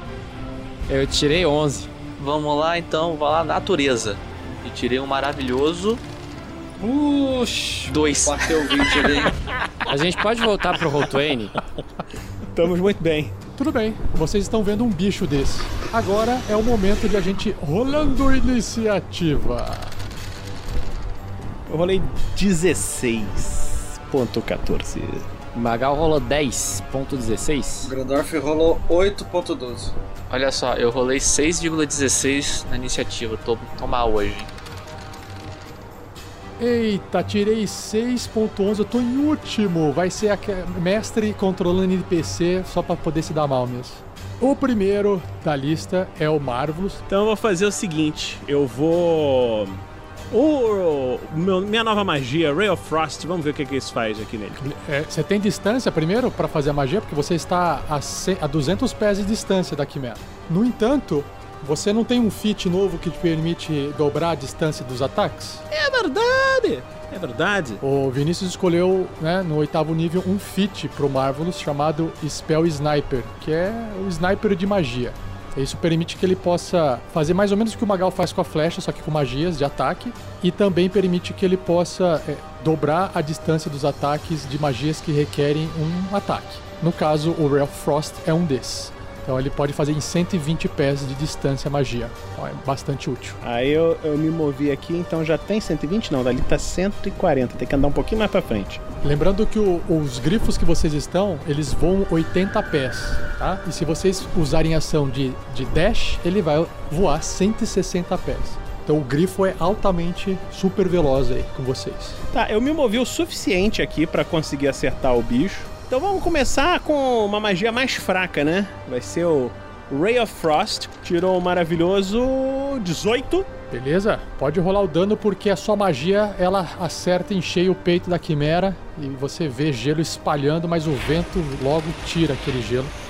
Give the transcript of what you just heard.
Eu tirei 11. Vamos lá então, vai lá, natureza. E tirei um maravilhoso. Uxi, Dois. bateu o 20 ali. A gente pode voltar pro Roll20? Estamos muito bem. Tudo bem, vocês estão vendo um bicho desse. Agora é o momento de a gente rolando iniciativa. Eu rolei 16.14. Magal rolou O 10.16. Grandorf rolou 8.12. Olha só, eu rolei 6,16 na iniciativa. Tô, tô mal hoje. Eita, tirei 6.11, eu tô em último. Vai ser a mestre controlando NPC só pra poder se dar mal mesmo. O primeiro da lista é o Marvelous. Então eu vou fazer o seguinte: eu vou O, meu- minha nova magia, Ray of Frost, vamos ver o que, que isso faz aqui nele. É, você tem distância primeiro para fazer a magia, porque você está a, a 200 pés de distância da quimera. No entanto, você não tem um feat novo que te permite dobrar a distância dos ataques? É verdade! É verdade. O Vinícius escolheu, né, no oitavo nível, um feat pro Marvelous chamado Spell Sniper, que é o sniper de magia. Isso permite que ele possa fazer mais ou menos o que o Magal faz com a flecha, só que com magias de ataque. E também permite que ele possa é, dobrar a distância dos ataques de magias que requerem um ataque. No caso, o Ralph Frost é um desses. Então ele pode fazer em 120 pés de distância a magia. Então é bastante útil. Aí eu, eu me movi aqui, então já tem 120? Não, dali tá 140. Tem que andar um pouquinho mais pra frente. Lembrando que o- os grifos que vocês estão, eles voam 80 pés, tá? E se vocês usarem ação de, de dash, ele vai voar 160 pés. Então o grifo é altamente super veloz aí com vocês. Tá, eu me movi o suficiente aqui pra conseguir acertar o bicho. Então vamos começar com uma magia mais fraca, né? Vai ser o Ray of Frost. Tirou o maravilhoso 18. Beleza? Pode rolar o dano porque a sua magia ela acerta em cheio o peito da quimera e você vê gelo espalhando, mas o vento logo tira aquele gelo.